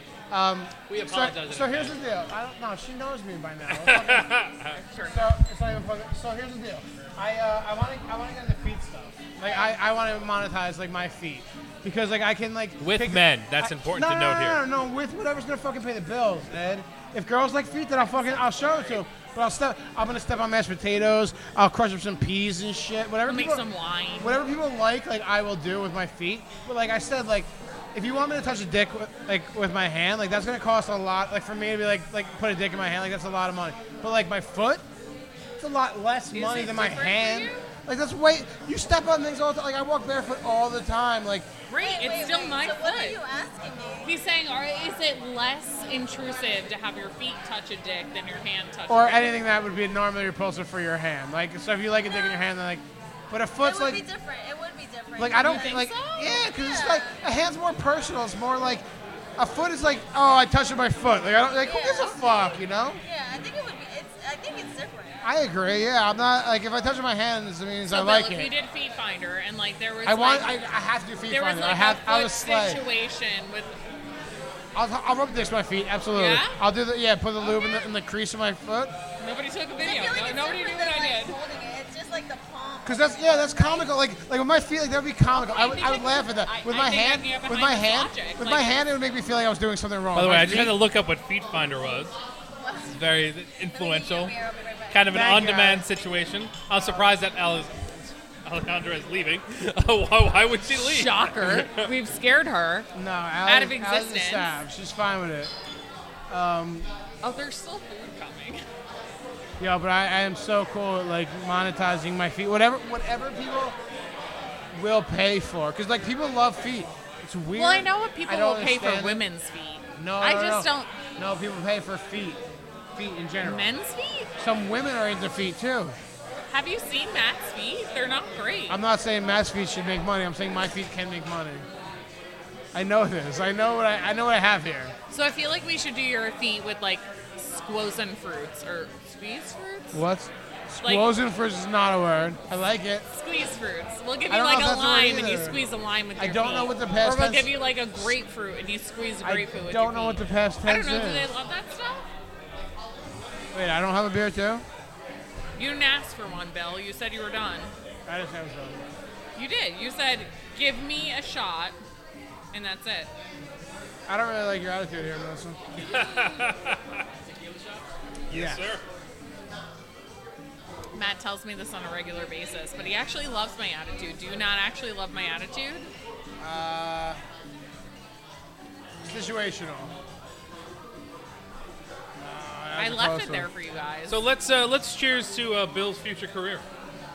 We So, apologize. so here's the deal. I don't know. She knows me by now. Sure. so it's not even fucking. So here's the deal. I uh, I want to I want to get into feet stuff. Like I, I want to monetize like my feet because like I can like With pick- men, that's I- important no, to no, note no, here. No, no, no, with whatever's gonna fucking pay the bills, Ed. If girls like feet, then I'll fucking I'll show it to 'em. But I'll step. I'm gonna step on mashed potatoes. I'll crush up some peas and shit. Whatever. Make people- some wine. whatever people like, like I will do with my feet. But like I said, like if you want me to touch a dick with, like with my hand, like that's gonna cost a lot. Like for me to be like like put a dick in my hand, like that's a lot of money. But like my foot, it's a lot less money it than my different for hand. you? Like that's way you step on things all the time. Like I walk barefoot all the time. Like Great, it's still my so foot. What are you asking me? He's saying, are, is it less intrusive to have your feet touch a dick than your hand touch? or a dick? anything that would be normally repulsive for your hand. Like so if you like a dick in your hand, then like but a It foot's would like be different. It would be different. Like I don't think like so? yeah, because it's Yeah. like a hand's more personal. It's more like a foot is like oh I touched with my foot. Like I don't like who gives a Yeah. fuck, you know? Yeah, I think it would be. It's. I think it's different. I agree. Yeah, I'm not like if I touch with my hands, it means So, I Bill, like if you it. did Feet Finder and like there was I want. I, I like, have to do feet there was finding. like I have. a I foot was slay. situation with I'll, I'll rub this with my feet. Absolutely. Yeah? I'll do the yeah. Put the lube in, the, in the crease of my foot. nobody took a I video. feel like No- it's nobody knew different what than, I like, did. Holding it. It's just like the palm. Cause that's yeah, that's comical. Like like with my feet, like that would be comical. I would, I would laugh at that. I- With I my think I hand, can get with behind my this hand, logic, with like- my hand, it would make me feel like I was doing something wrong. By the way, My I just had feet- to look up what Feet Finder was. It's very influential. I'll be right back. Kind of an Thank you, on-demand guys. situation. I'm surprised that Alice, Alejandra is leaving. why, why would she leave? Shocker. We've scared her. no, out of Ally- Ally's a existence. stab. She's fine with it. Oh, there's still food coming. Yo, but I, I am so cool at like monetizing my feet. Whatever, whatever people will pay for, because like people love feet. It's weird. Well, I know what people don't will pay for understand it. women's feet. No, I no, no, just no. don't. No, people pay for feet, feet in general. Men's feet? Some women are into feet too. Have you seen Matt's feet? They're not great. I'm not saying Matt's feet should make money. I'm saying my feet can make money. I know this. I know what I, I know what I have here. so I feel like we should do your feet with like squozen fruits or squeeze fruits. What's Like- Squozen fruits is not a word. I like it. Squeeze fruits. We'll give I you don't like know if a that's a word lime and you either. squeeze a lime with I your don't feet. know what the past Or we'll tense- give you like a grapefruit and you squeeze a I grapefruit with your don't know what the feet. past I don't tense know. Do they is. love that stuff? Wait, I don't have a beer too. You didn't ask for one, Bill. You said you were done. I just have some. You did. You said, "Give me a shot," and that's it. I don't really like your attitude here, Melissa. Yes, sir. Matt tells me this on a regular basis, but he actually loves my attitude. Do you not actually love my attitude? Uh, situational. Uh, I left it there for you guys. So let's uh, let's cheers to uh, Bill's future career.